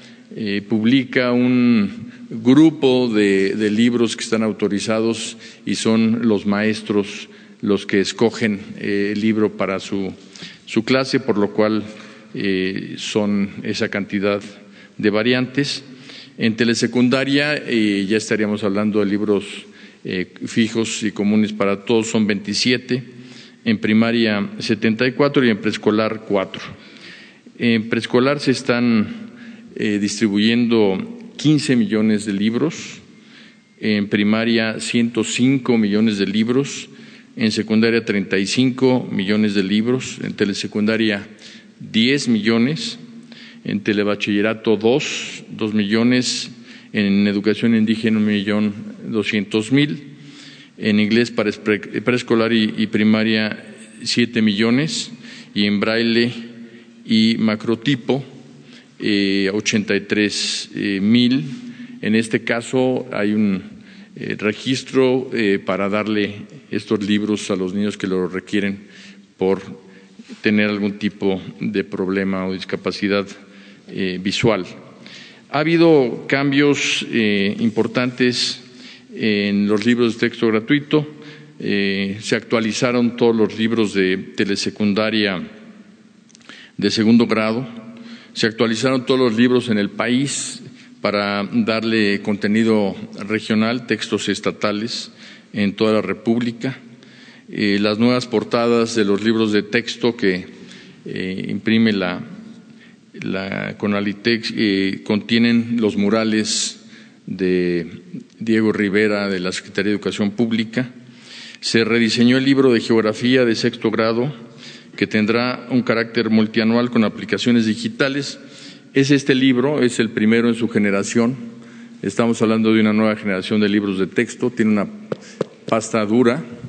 eh, publica un grupo de, libros que están autorizados y son los maestros los que escogen eh, el libro para su, su, clase, por lo cual eh, son esa cantidad de variantes. En telesecundaria ya estaríamos hablando de libros fijos y comunes para todos, son 27, en primaria 74 y en preescolar 4. En preescolar se están eh, distribuyendo 15 millones de libros, en primaria 105 millones de libros, en secundaria 35 millones de libros, en telesecundaria 10 millones, en telebachillerato 2, 2 millones, en educación indígena un millón doscientos mil, en inglés para preescolar y, primaria 7 millones, y en braille y macrotipo 83 eh, mil. En este caso hay un eh, registro eh, para darle estos libros a los niños que lo requieren por tener algún tipo de problema o discapacidad visual. Ha habido cambios importantes en los libros de texto gratuito. se actualizaron todos los libros de telesecundaria de segundo grado se actualizaron todos los libros en el país para darle contenido regional, textos estatales en toda la República. Eh, las nuevas portadas de los libros de texto que eh, imprime la, la Conalitex eh, contienen los murales de Diego Rivera de la Secretaría de Educación Pública. Se rediseñó el libro de geografía de sexto grado que tendrá un carácter multianual con aplicaciones digitales. Es este libro, es el primero en su generación. Estamos hablando de una nueva generación de libros de texto. Tiene una pasta dura,